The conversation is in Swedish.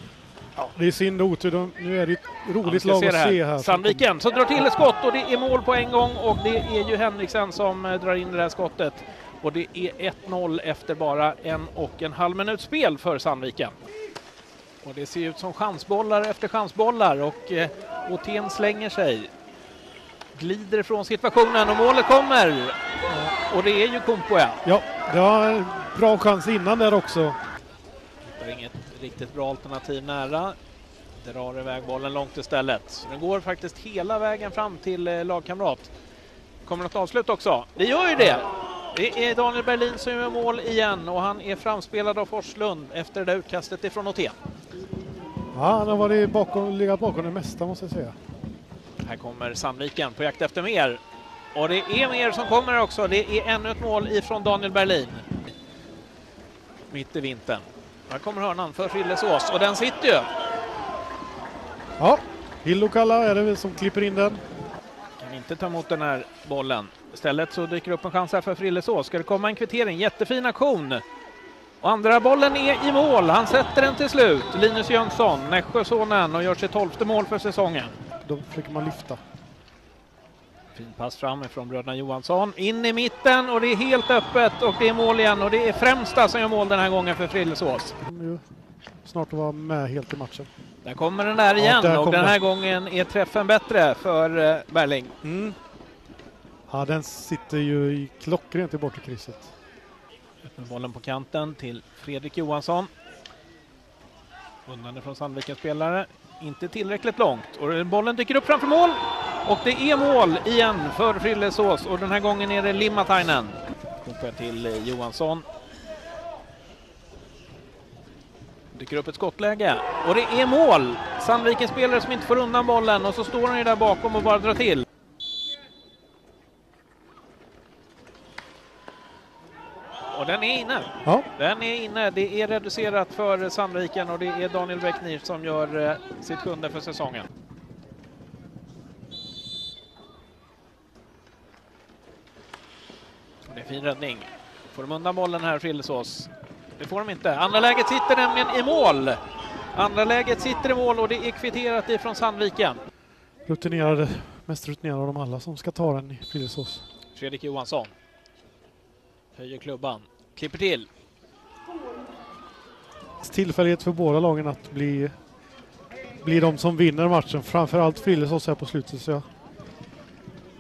Ja, det är synd och otur. Nu är det ett Ja, roligt ska lag se att här. se här. Sandviken som drar till ett skott och det är mål på en gång och det är ju Henriksen som eh, drar in det här skottet. Och det är 1-0 efter bara en och en halv minut spel för Sandviken. Och det ser ut som chansbollar efter chansbollar och eh, slänger sig. Glider från situationen och målet kommer. Och det är ju Kumpoja. Ja, det var en bra chans innan där också. Det är inget riktigt bra alternativ nära. Drar iväg bollen långt istället. Så den går faktiskt hela vägen fram till eh, lagkamrat. Kommer något avslut också? Det gör ju det! Det är Daniel Berlin som gör mål igen och han är framspelad av Forslund efter det där utkastet ifrån Åtén. Ja, han har varit bakom, legat bakom det mesta måste jag säga. Här kommer Sandviken på jakt efter mer. Och det är mer som kommer också. Det är ännu ett mål ifrån Daniel Berlin. Mitt i vintern. Här kommer hörnan för Frillesås och den sitter ju. Ja, Hillokalla är det som klipper in den. Kan inte ta emot den här bollen. Istället så dyker upp en chans här för Frillesås. Ska det komma en kvittering? Jättefin aktion. Och andra bollen är i mål. Han sätter den till slut. Linus Jönsson, Nässjösonen och gör sitt tolfte mål för säsongen. Då försöker man lyfta. Fin pass fram ifrån bröderna Johansson. In i mitten och det är helt öppet och det är mål igen och det är Främsta som gör mål den här gången för Frillesås. snart att vara med helt i matchen. Där kommer den där Ja, igen där och den här den. gången är träffen bättre för eh, Berling. Ja, den sitter ju i klockrent i bortre krysset. Bollen på kanten till Fredrik Johansson. Undan från Sandvikens spelare. Inte tillräckligt långt. Och bollen dyker upp framför mål. Och det är mål igen för Frillesås. Och den här gången är det Limmatainen. Uppe till eh, Johansson. Dyker upp ett skottläge. Och det är mål! Sandvikens spelare som inte får undan bollen. Och så står han ju där bakom och bara drar till. Och den är inne. Ja, Den är inne. Det är reducerat för Sandviken och det är Daniel Bäcknir som gör eh, sitt sjunde för säsongen. Och det är fin räddning. Får de undan bollen här, Frillesås? Det får de inte. Andra läget sitter nämligen i mål. Andra läget sitter i mål och det är kvitterat ifrån Sandviken. rutinerade, mest rutinerade av dem alla som ska ta den i Frillesås. Fredrik Johansson. Höjer klubban. Klipper till. Tillfällighet för båda lagen att bli, bli de som vinner matchen. Framförallt Frillesås här på slutet. Så ja.